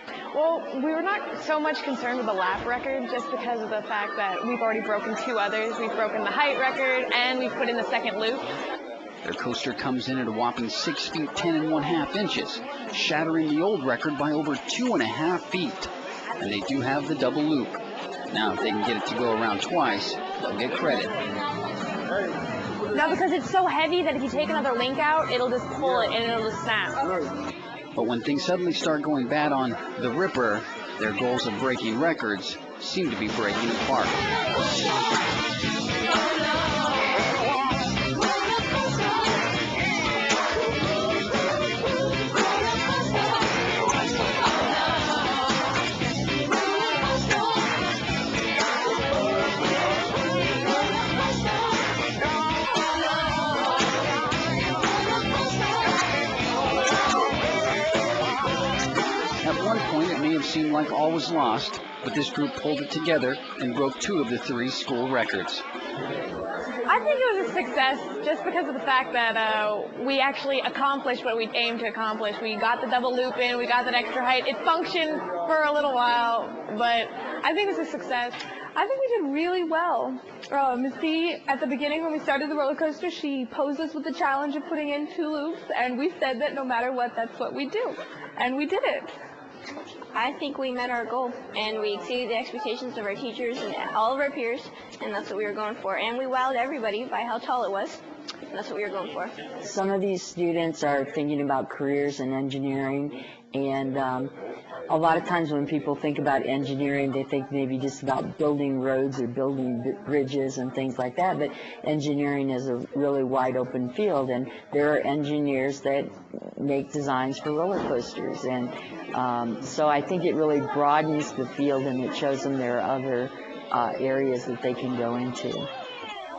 Well, we were not so much concerned with the lap record just because of the fact that we've already broken two others. We've broken the height record and we've put in the second loop. Their coaster comes in at a whopping 6 feet 10 and 1 half inches, shattering the old record by over 2.5 feet. And they do have the double loop. Now, if they can get it to go around twice, they'll get credit. Now, because it's so heavy that if you take another link out, it'll just pull it and it'll just snap. But when things suddenly start going bad on the Ripper, their goals of breaking records seem to be breaking apart. Seemed like all was lost, but this group pulled it together and broke two of the three school records. I think it was a success just because of the fact that uh, we actually accomplished what we aimed to accomplish. We got the double loop in, we got that extra height. It functioned for a little while, but I think it's a success. I think we did really well. Uh, Misty, at the beginning when we started the roller coaster, she posed us with the challenge of putting in two loops, and we said that no matter what, that's what we do. And we did it. I think we met our goal and we exceeded the expectations of our teachers and all of our peers, and that's what we were going for. And we wowed everybody by how tall it was. That's what we were going for. Some of these students are thinking about careers in engineering, and um, a lot of times when people think about engineering, they think maybe just about building roads or building bridges and things like that. But engineering is a really wide open field, and there are engineers that make designs for roller coasters. And um, so I think it really broadens the field and it shows them there are other uh, areas that they can go into.